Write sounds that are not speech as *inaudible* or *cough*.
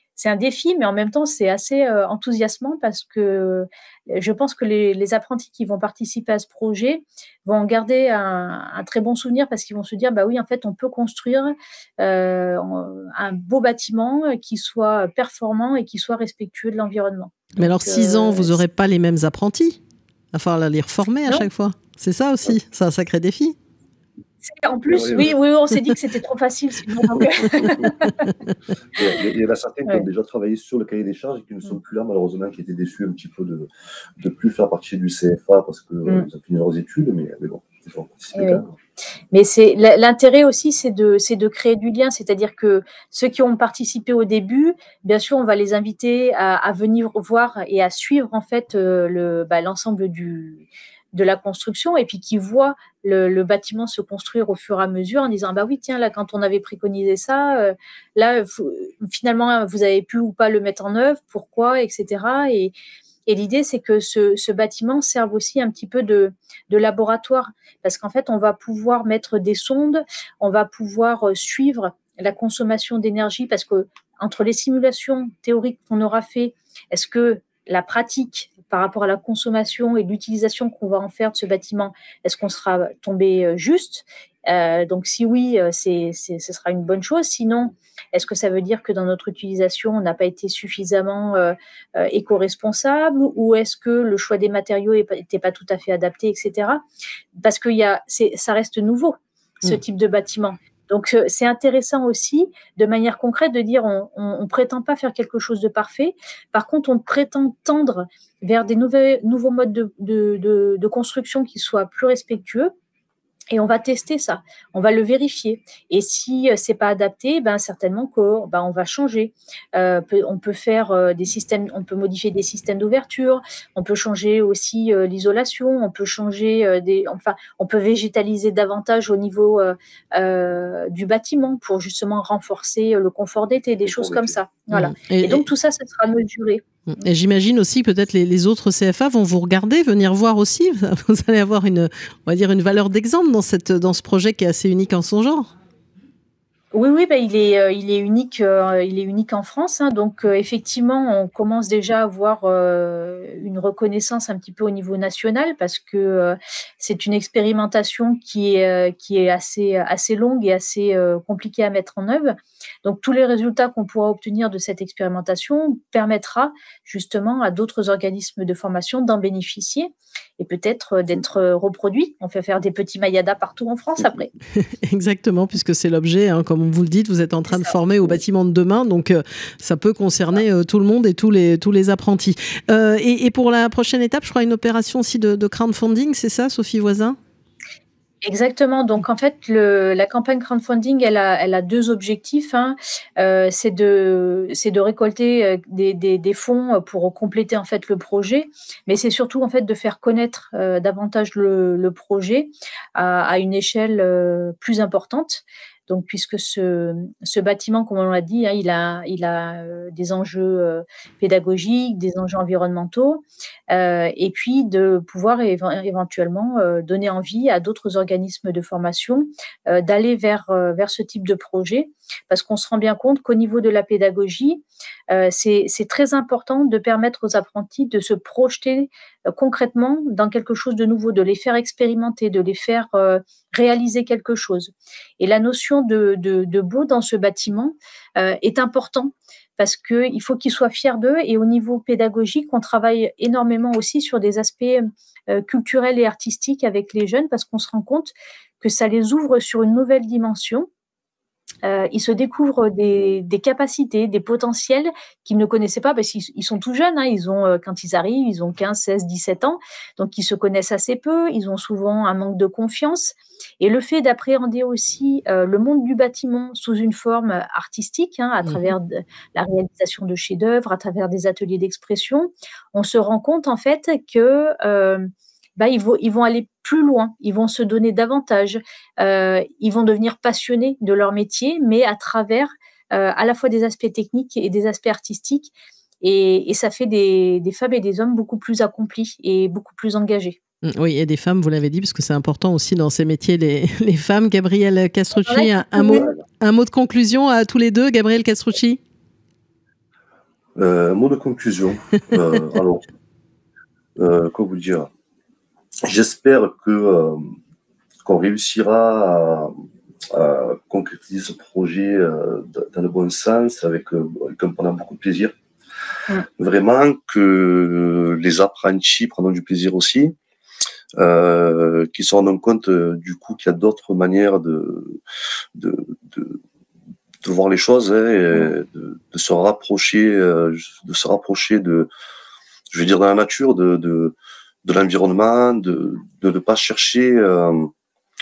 c'est un défi, mais en même temps, c'est assez euh, enthousiasmant parce que euh, je pense que les, apprentis qui vont participer à ce projet vont en garder un, très bon souvenir parce qu'ils vont se dire, bah oui, en fait, on peut construire euh, un beau bâtiment qui soit performant et qui soit respectueux de l'environnement. Mais alors, six ans, vous n'aurez pas les mêmes apprentis? Il va falloir les reformer à chaque fois. C'est ça aussi, c'est un sacré défi. En plus, oui, oui, on s'est dit que c'était trop facile. Sinon, *laughs* il y en a certains qui ont déjà travaillé sur le cahier des charges et qui ne sont mm. plus là, malheureusement, qui étaient déçus un petit peu de ne plus faire partie du CFA parce qu'ils mm. ont fini leurs études, mais, bon, ils ont participé Mais c'est l'intérêt aussi, c'est de, de créer du lien, c'est-à-dire que ceux qui ont participé au début, bien sûr, on va les inviter à, à venir voir et à suivre en fait euh, le bah, l'ensemble du de la construction et puis qui voient le, bâtiment se construire au fur et à mesure en disant bah oui tiens là quand on avait préconisé ça euh, là finalement vous avez pu ou pas le mettre en œuvre pourquoi etc et et l'idée, c'est que ce, ce, bâtiment serve aussi un petit peu de, de laboratoire, parce qu'en fait, on va pouvoir mettre des sondes, on va pouvoir euh, suivre la consommation d'énergie, parce que entre les simulations théoriques qu'on aura fait, est-ce que la pratique par rapport à la consommation et l'utilisation qu'on va en faire de ce bâtiment, est-ce qu'on sera tombé euh, juste? Euh, Donc si oui, euh, c'est, ce sera une bonne chose. Sinon, est-ce que ça veut dire que dans notre utilisation, on n'a pas été suffisamment euh, euh, éco-responsable ou est-ce que le choix des matériaux n'était pas tout à fait adapté, etc. Parce que y a, ça reste nouveau, ce mmh. type de bâtiment. Donc euh, c'est intéressant aussi, de manière concrète, de dire on ne prétend pas faire quelque chose de parfait. Par contre, on prétend tendre vers des nouveaux modes de, de, de construction qui soient plus respectueux et on va tester ça, on va le vérifier. Et si euh, c'est pas adapté, ben certainement qu'on ben on va changer. Euh, on peut faire euh, des systèmes, on peut modifier des systèmes d'ouverture, on peut changer aussi l'isolation, on peut changer des, enfin, on peut végétaliser davantage au niveau du bâtiment pour justement renforcer le confort d'été, des choses comme ça. Voilà. Mmh. Et, donc tout ça, ça sera mesuré. Et j'imagine aussi peut-être les, les, autres CFA vont vous regarder, venir voir aussi. *laughs* Vous allez avoir une, on va dire une valeur d'exemple dans cette dans ce projet qui est assez unique en son genre. Oui, oui, bah, il, est, euh, il, est unique, euh, il est unique en France. Hein, donc, euh, effectivement, on commence déjà à avoir une reconnaissance un petit peu au niveau national parce que c'est une expérimentation qui est, qui est assez, assez longue et assez compliquée à mettre en œuvre. Donc, tous les résultats qu'on pourra obtenir de cette expérimentation permettra justement à d'autres organismes de formation d'en bénéficier et peut-être d'être reproduits. On fait faire des petits mayadas partout en France *laughs* après. Exactement, puisque c'est l'objet, hein, comme vous le dites, vous êtes en train de former au bâtiment de demain, donc euh, ça peut concerner euh, tout le monde et tous les, tous les apprentis. Euh, et, pour la prochaine étape, je crois une opération aussi de, de crowdfunding, c'est ça, Sophie Voisin? Exactement. Donc en fait, le, la campagne crowdfunding, elle a, elle a deux objectifs. Hein. Euh, c'est de, récolter des, des, des, fonds pour compléter en fait le projet, mais c'est surtout en fait de faire connaître euh, davantage le, le projet à, à, une échelle euh, plus importante. Donc, puisque ce, ce bâtiment, comme on l'a dit, hein, il a, il a euh, des enjeux euh, pédagogiques, des enjeux environnementaux, et puis de pouvoir éventuellement donner envie à d'autres organismes de formation d'aller vers, vers ce type de projet, parce qu'on se rend bien compte qu'au niveau de la pédagogie, c'est très important de permettre aux apprentis de se projeter concrètement dans quelque chose de nouveau, de les faire expérimenter, de les faire réaliser quelque chose. Et la notion de, de, beau dans ce bâtiment euh, est important parce qu'il faut qu'ils soient fiers d'eux. Et au niveau pédagogique, on travaille énormément aussi sur des aspects euh, culturels et artistiques avec les jeunes parce qu'on se rend compte que ça les ouvre sur une nouvelle dimension euh, ils se découvrent des, des, capacités, des potentiels qu'ils ne connaissaient pas parce qu'ils sont tout jeunes. Hein, ils ont, euh, quand ils arrivent, ils ont 15, 16, 17 ans. Donc, ils se connaissent assez peu. Ils ont souvent un manque de confiance. Et le fait d'appréhender aussi euh, le monde du bâtiment sous une forme artistique, hein, à mmh travers de, la réalisation de chefs-d'œuvre, à travers des ateliers d'expression, on se rend compte en fait que euh, bah, ils, vont, ils vont aller plus loin, ils vont se donner davantage, euh, ils vont devenir passionnés de leur métier, mais à travers euh, à la fois des aspects techniques et des aspects artistiques. Et, et ça fait des, des, femmes et des hommes beaucoup plus accomplis et beaucoup plus engagés. Mmh, oui, et des femmes, vous l'avez dit, parce que c'est important aussi dans ces métiers, les, *laughs* les femmes. Gabrielle Castrucci, un, un, mot, un mot de conclusion à tous les deux, Gabrielle Castrucci? Euh, Un mot de conclusion. euh, *laughs* alors, euh, quoi vous dire? J'espère que euh, qu'on réussira à, à, concrétiser ce projet euh, dans le bon sens, avec, euh, avec un pendant beaucoup de plaisir. Vraiment que les apprentis prendront du plaisir aussi, euh, qui se rendent compte du coup qu'il y a d'autres manières de, de, de, de, voir les choses hein, et de, de, se rapprocher, euh, de se rapprocher de, je veux dire, dans la nature, de, de, de l'environnement, de, de ne pas chercher euh,